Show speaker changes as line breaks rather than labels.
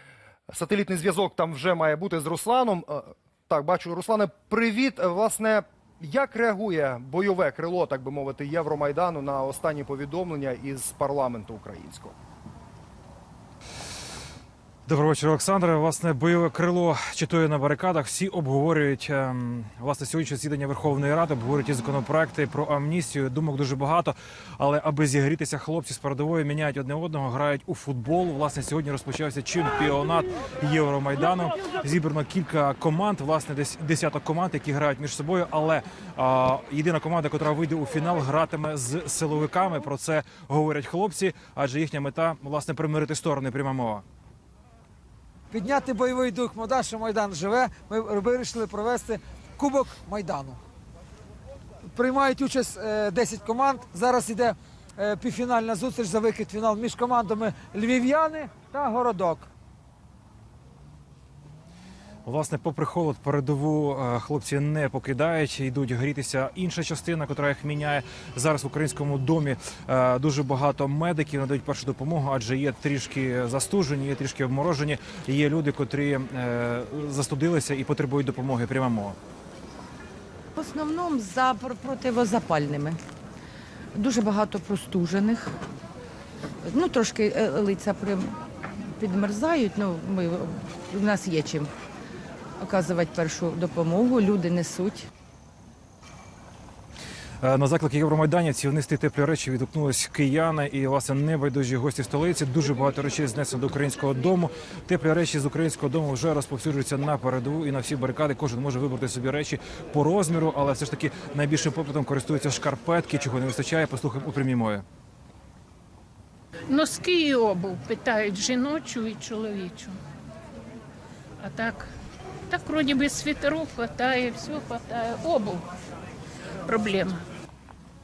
Сателітний зв'язок там вже має бути з Русланом. Е, Так, бачу, Руслане, привіт. Е, Власне, як реагує бойове крило, так би мовити, Євромайдану на останні повідомлення із парламенту українського?
Доброго вечора, Олександре. Власне, бойове крило читує на барикадах. Всі обговорюють ем, власне сьогоднішнє засідання Верховної Ради, обговорюють і законопроекти про амністію. Думок дуже багато. Але аби зігрітися, хлопці з передової міняють одне одного, грають у футбол. Власне, сьогодні розпочався чемпіонат Євромайдану. Зібрано кілька команд, власне, десь десяток команд, які грають між собою. Але а, єдина команда, яка вийде у фінал, гратиме з силовиками. Про це говорять хлопці, адже їхня мета власне примирити сторони. Пряма мова.
Підняти бойовий дух Мода, що Майдан живе. Ми вирішили провести Кубок Майдану. Приймають участь е, 10 команд. Зараз іде е, півфінальна зустріч за вихід фінал між командами Львів'яни та Городок.
Власне, попри холод, передову е, хлопці не покидають, йдуть грітися. Інша частина, яка їх міняє зараз в українському домі. е, Дуже багато медиків надають першу допомогу, адже є трішки застужені, є трішки обморожені. Є люди, котрі е, застудилися і потребують допомоги. Пряма мова.
В основному за противозапальними. Дуже багато простужених. Ну, трошки лиця підмерзають. Ну, ми, у нас є чим оказувати першу допомогу. Люди несуть.
Е, На заклики євромайданівців нести теплі речі відгукнулись кияни і власне небайдужі гості столиці. Дуже багато речей знесено до українського дому. Теплі речі з українського дому вже розповсюджуються на передову і на всі барикади. Кожен може вибрати собі речі по розміру, але все ж таки найбільшим попитом користуються шкарпетки, чого не вистачає. Послухаємо у прямій мові.
Носки і обув питають жіночу і чоловічу. А так, так вроді би світеру хватает, все хватает, обувь проблема.